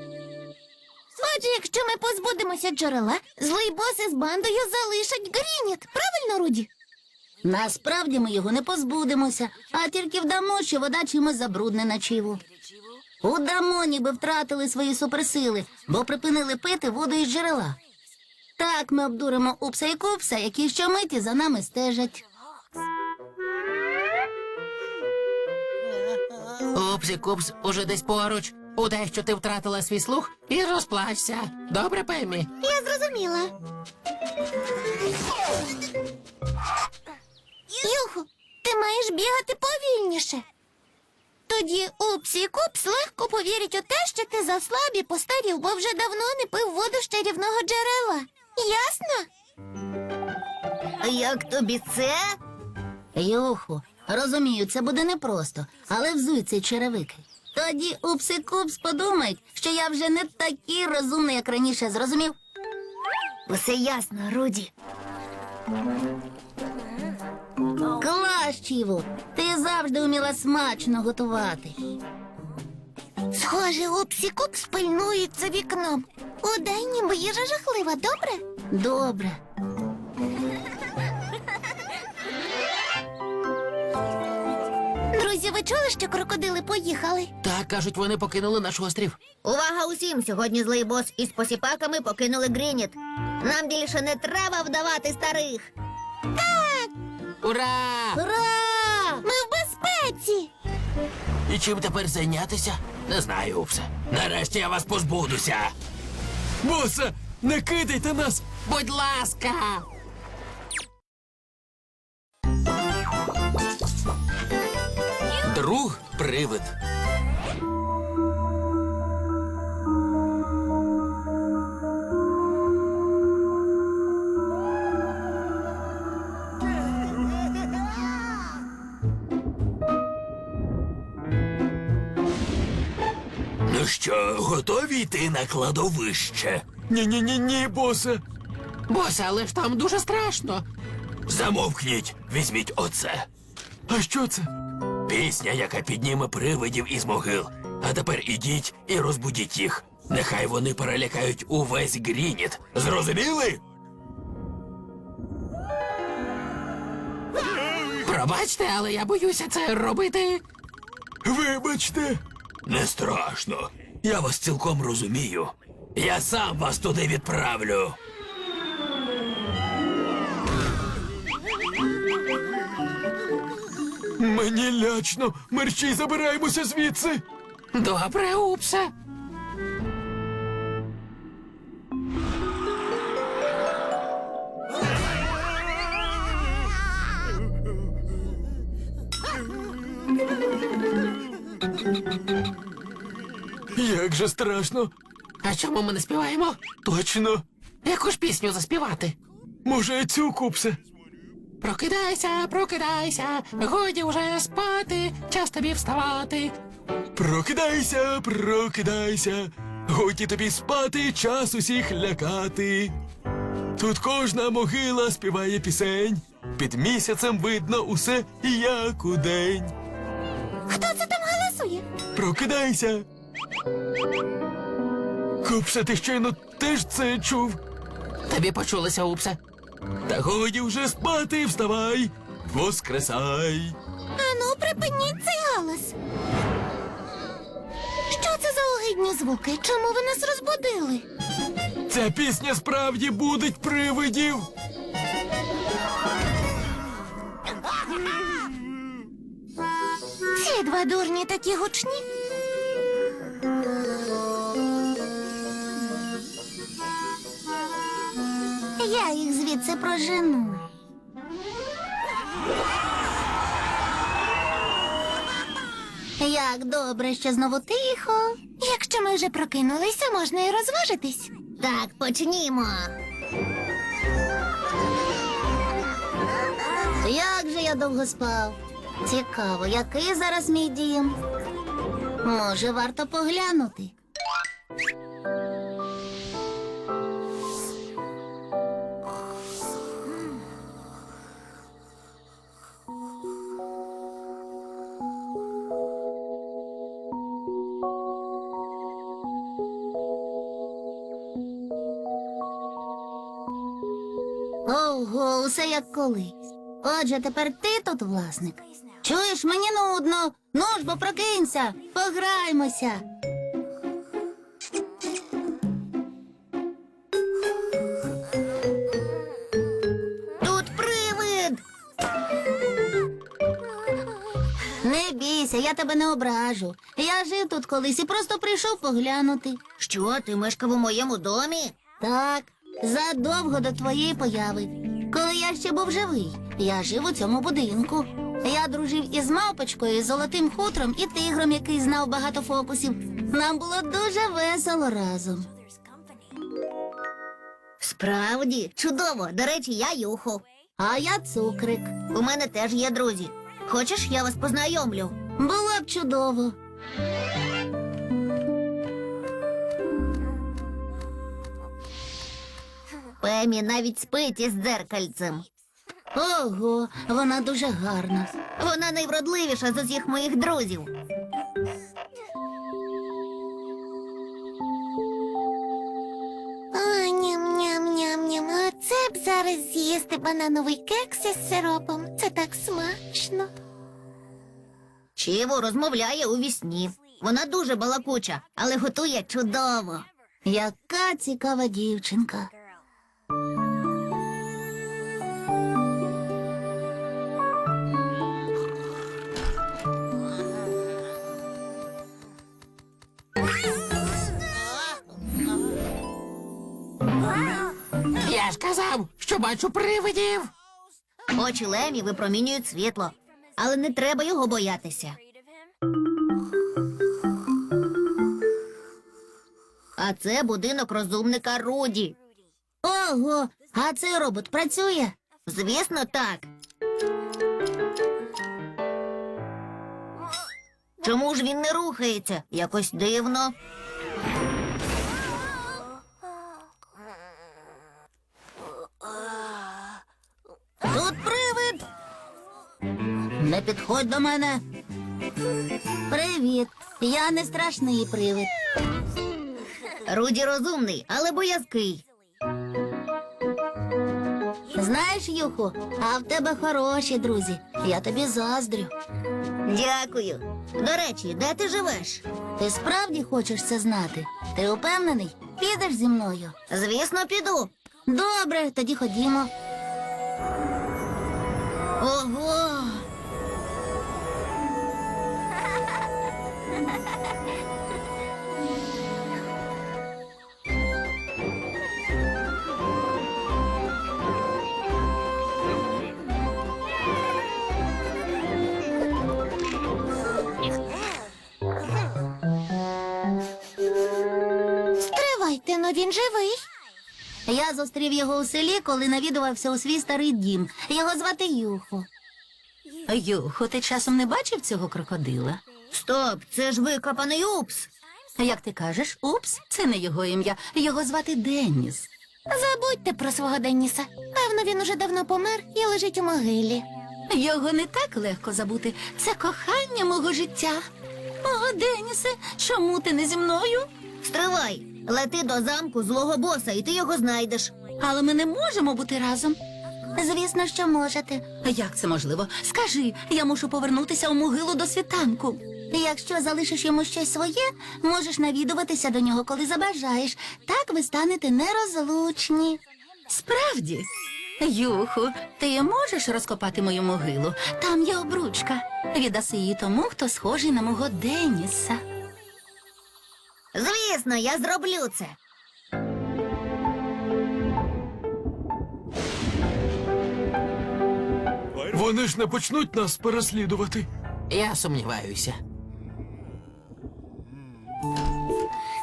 Отже, якщо ми позбудемося джерела, злий бос із бандою залишать Грініт. Правильно, Руді? Насправді ми його не позбудемося, а тільки вдамо, що вода чимось забруднена чиву. Удамо, ніби втратили свої суперсили, бо припинили пити воду із джерела. Так ми обдуримо Упса і Купса, які щомиті за нами стежать. Упсі купс уже десь поруч. Удай, що ти втратила свій слух, і розплачся. Добре, Пемі? Я зрозуміла. Юху, ти маєш бігати повільніше. Тоді Упсі і Купс легко повірять у те, що ти заслаб і постарів, бо вже давно не пив воду з чарівного джерела. Ясно? Як тобі це? Юху, розумію, це буде непросто, але взуй цей черевики. Тоді Упс і Купс подумають, що я вже не такий розумний, як раніше, зрозумів? Усе ясно, Руді. Клас, Чіву, ти завжди вміла смачно готувати. Схоже, Упсі і Купс пильнують за вікном. Удай, ніби їжа жахлива, добре? Добре. Ви чули, що крокодили поїхали? Так, кажуть, вони покинули наш острів. Увага усім! Сьогодні злий бос із посіпаками покинули Грініт. Нам більше не треба вдавати старих. Ура! Ура! Ми в безпеці. І чим тепер зайнятися? Не знаю, Упсе. Нарешті я вас позбудуся. Босе, не кидайте нас! Будь ласка. Друг привид. Ну що, готові йти на кладовище? Ні-ні-ні, ні, босе. Босе, але ж там дуже страшно. Замовкніть, візьміть оце. А що це? Пісня, яка підніме привидів із могил. А тепер ідіть і розбудіть їх. Нехай вони перелякають увесь Грініт. Зрозуміли? Пробачте, але я боюся це робити. Вибачте. Не страшно. Я вас цілком розумію. Я сам вас туди відправлю. Мені лячно. Мерщій забираємося звідси. Добре, Упсе. Як же страшно. А чому ми не співаємо? Точно. Яку ж пісню заспівати? Може, цю купсе? Прокидайся, прокидайся, годі вже спати, час тобі вставати. Прокидайся, прокидайся. Годі тобі спати, час усіх лякати. Тут кожна могила співає пісень. Під місяцем видно усе, як удень. Хто це там голосує? Прокидайся. Купсе, ти щойно теж це чув. Тобі почулося, Упсе. Та годі вже спати, вставай, воскресай. Ану, припиніть цей галас. Що це за огидні звуки? Чому ви нас розбудили? Ця пісня справді будить привидів. Ці два дурні такі гучні. Звідси прожену. Як добре, що знову тихо. Якщо ми вже прокинулися, можна і розважитись. Так, почнімо. Як же я довго спав? Цікаво, який зараз мій дім? Може, варто поглянути. Усе як колись. Отже, тепер ти тут власник. Чуєш, мені нудно. Ну ж, бо прокинься, пограймося. Тут привид. Не бійся, я тебе не ображу. Я жив тут колись і просто прийшов поглянути. Що, ти мешкав у моєму домі? Так, задовго до твоєї появи. Я ще був живий, я жив у цьому будинку. Я дружив із мавпочкою, золотим хутром і тигром, який знав багато фокусів. Нам було дуже весело разом. Справді, чудово. До речі, я Юху. А я цукрик. У мене теж є друзі. Хочеш, я вас познайомлю? Було б чудово. Пемі навіть спить із дзеркальцем. Ого, вона дуже гарна. Вона найвродливіша з усіх моїх друзів. О, ням-ням-ням-ням. Оце б зараз з'їсти банановий кекс із сиропом. Це так смачно. Чіво розмовляє у вісні. Вона дуже балакуча, але готує чудово. Яка цікава дівчинка. Ж казав, що бачу привидів. Очі Лемі випромінюють світло, але не треба його боятися. А це будинок розумника Руді. Ого, а цей робот працює? Звісно, так. Чому ж він не рухається? Якось дивно. Підходь до мене. Привіт. Я не страшний привид. Руді розумний, але боязкий. Знаєш, Юху, а в тебе хороші друзі. Я тобі заздрю. Дякую. До речі, де ти живеш? Ти справді хочеш це знати? Ти упевнений? Підеш зі мною. Звісно, піду. Добре, тоді ходімо. Ого. Він живий. Я зустрів його у селі, коли навідувався у свій старий дім. Його звати Юхо. Юхо, ти часом не бачив цього крокодила? Стоп, це ж викопаний упс. Як ти кажеш, упс, це не його ім'я. Його звати Денніс. Забудьте про свого Денніса. Певно, він уже давно помер і лежить у могилі. Його не так легко забути. Це кохання мого життя. Мого Денісе, чому ти не зі мною? Стривай, лети до замку злого боса, і ти його знайдеш. Але ми не можемо бути разом. Звісно, що можете. Як це можливо? Скажи, я мушу повернутися у могилу до світанку. Якщо залишиш йому щось своє, можеш навідуватися до нього, коли забажаєш. Так ви станете нерозлучні. Справді. Юху, ти можеш розкопати мою могилу? Там є обручка. Віддаси її тому, хто схожий на мого Деніса. Звісно, я зроблю це. Вони ж не почнуть нас переслідувати. Я сумніваюся.